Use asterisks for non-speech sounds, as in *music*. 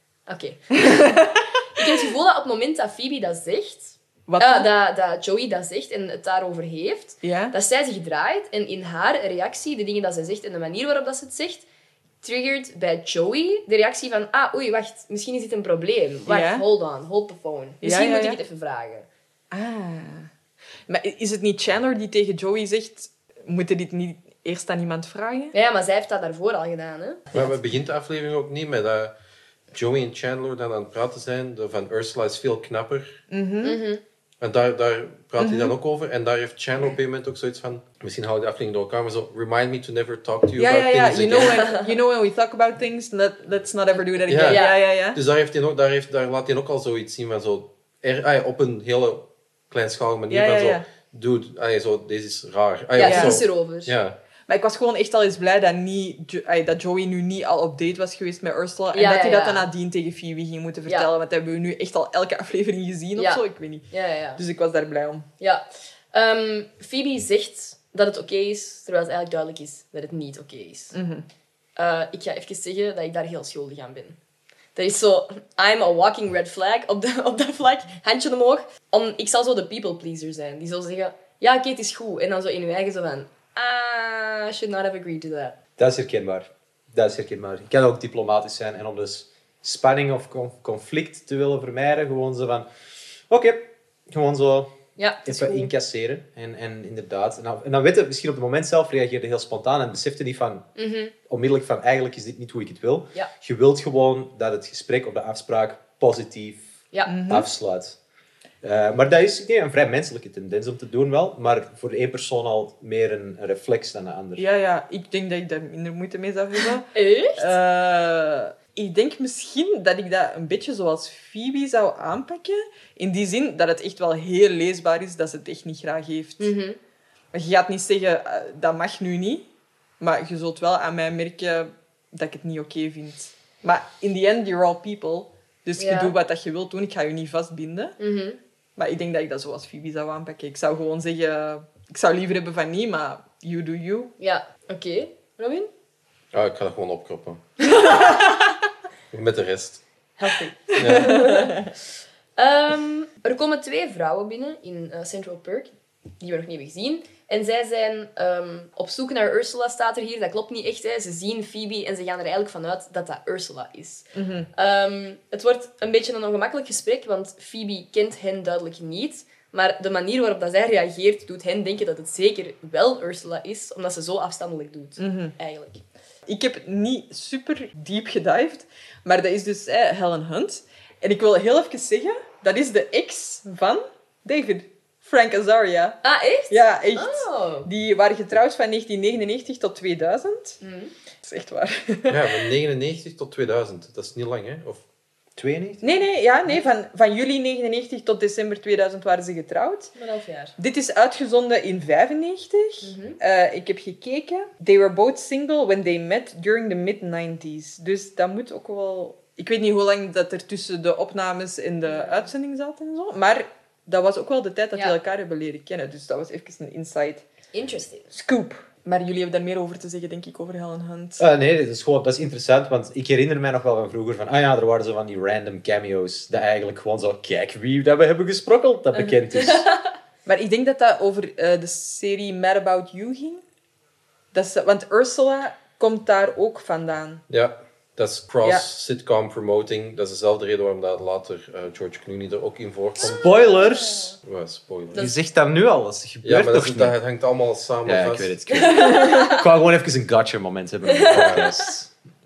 Oké. *laughs* ik heb het gevoel dat op het moment dat Phoebe dat zegt... Wat? dan? eh, dat, dat Joey dat zegt en het daarover heeft... Ja? Dat zij zich draait en in haar reactie, de dingen dat zij zegt en de manier waarop dat ze het zegt, triggert bij Joey de reactie van, ah, oei, wacht, misschien is dit een probleem. Wacht, Ja. hold on, hold the phone. Misschien ja, moet ja. ik het even vragen. Ah. Maar i- is het niet Chandler die tegen Joey zegt... Moet je dit niet eerst aan iemand vragen? Ja, ja, maar zij heeft dat daarvoor al gedaan, hè? Maar we begint de aflevering ook niet met dat Joey en Chandler dan aan het praten zijn. De van Ursula is veel knapper. Mhm. En daar, daar praat hij dan ook over. En daar heeft Chandler op een moment ook zoiets van... Misschien hou ik de aflevering door elkaar, maar zo... Remind me to never talk to you Ja, ja, about ja. things You again. know, when, you know when we talk about things, let, let's not ever do that again. Ja. Ja, ja, ja. Dus daar, heeft hij ook, daar, heeft, daar laat hij ook al zoiets zien van zo... Er, ah ja, op een hele kleinschalige manier Ja, ja, van zo... ja. Dude, ah ja, zo, deze is raar. Ah Ja, ja, het zo. is zo. erover. Ja. Maar ik was gewoon echt al eens blij dat, niet, Jo- ay, dat Joey nu niet al op date was geweest met Ursula. En Ja, dat hij ja, dat ja. dan nadien tegen Phoebe ging moeten Ja. vertellen. Want dat hebben we nu echt al elke *laughs* aflevering gezien Ja. of zo. Ik weet niet. Ja, ja, ja. Dus ik was daar blij om. ja. Ehm, Phoebe zegt dat het oké is, terwijl het eigenlijk duidelijk is dat het niet oké is. Mhm. Eh, ik ga even zeggen dat ik daar heel schuldig aan ben. Dat is zo, I'm a walking red flag op, de, op dat vlak, handje omhoog. Om, ik zal zo de people pleaser zijn. Die zal zeggen, ja oké, het is goed. En dan zo in hun eigen zo van, ah, I should not have agreed to that. Dat is herkenbaar. Dat is herkenbaar. Je kan ook diplomatisch zijn en om dus spanning of con- conflict te willen vermijden, gewoon zo van... Oké, gewoon zo Ja, het is even goed. incasseren. En, en inderdaad. En dan, en dan weet je, misschien op het moment zelf reageerde heel spontaan en besefte niet van... Onmiddellijk van, eigenlijk is dit niet hoe ik het wil. Mhm. Ja. Je wilt gewoon dat het gesprek of de afspraak positief Ja. afsluit. Eh, maar dat is ik denk, een vrij menselijke tendens om te doen wel. Maar voor de één persoon al meer een een reflex dan de ander. Ja, ja. Ik denk dat ik daar minder moeite mee zou hebben. Eh? Eh, ik denk misschien dat ik dat een beetje zoals Phoebe zou aanpakken. In die zin dat het echt wel heel leesbaar is dat ze het echt niet graag heeft. Mhm. Maar je gaat niet zeggen, eh, dat mag nu niet. Maar je zult wel aan mij merken dat ik het niet oké vind. Maar in the end, you're all people. Dus Ja. je doet wat dat je wilt doen. Ik ga je niet vastbinden. Mhm. Maar ik denk dat ik dat zoals Phoebe zou aanpakken. Ik zou gewoon zeggen, ik zou liever hebben van niet, maar you do you. Ja, oké. Robin? Ah, ik ga dat gewoon *laughs* opkroppen. Met de rest. Help me. Ja. Ehm, er komen twee vrouwen binnen in eh, Central Perk, die we nog niet hebben gezien. En zij zijn ehm, op zoek naar Ursula, staat er hier. Dat klopt niet echt. Hè. Ze zien Phoebe en ze gaan er eigenlijk vanuit dat dat Ursula is. Mhm. Ehm, het wordt een beetje een ongemakkelijk gesprek, want Phoebe kent hen duidelijk niet. Maar de manier waarop dat zij reageert, doet hen denken dat het zeker wel Ursula is, omdat ze zo afstandelijk doet, Mhm. eigenlijk. Ik heb niet super diep gedived, maar dat is dus eh, Helen Hunt. En ik wil heel even zeggen, dat is de ex van David, Frank Azaria. Ah, echt? Ja, echt. Oh. Die waren getrouwd van 1999 tot 2000. Dat is echt waar. *laughs* ja, van 99 tot 2000. Dat is niet lang, hè? Of 92? Nee, nee, ja, nee. Van, van juli 99 tot december 2000 waren ze getrouwd. Maar half jaar. Dit is uitgezonden in 95. Eh, ik heb gekeken. They were both single when they met during the mid-90s. Dus dat moet ook wel... Ik weet niet hoe lang dat er tussen de opnames en de uitzending zat en zo. Maar dat was ook wel de tijd dat Ja. die elkaar hebben leren kennen. Dus dat was even een inside Interesting. scoop. Maar jullie hebben daar meer over te zeggen, denk ik, over Helen Hunt. Eh, nee, dat is, gewoon, dat is interessant, want ik herinner mij nog wel van vroeger van, ah ja, er waren zo van die random cameo's, dat eigenlijk gewoon zo, kijk wie dat we hebben gesprokkeld, dat *laughs* bekend is. Maar ik denk dat dat over eh, de serie Mad About You ging. Dat is, want Ursula komt daar ook vandaan. Ja, dat is cross-sitcom promoting. Dat is dezelfde reden waarom dat later eh, George Clooney er ook in voorkomt. Spoilers! Ja, spoiler. Je zegt dat nu al, dat gebeurt ja, maar dat, toch is, niet? dat hangt allemaal samen Ja, ik vast. weet het. Ik, weet het. ik wou gewoon even een gotcha moment hebben in de podcast.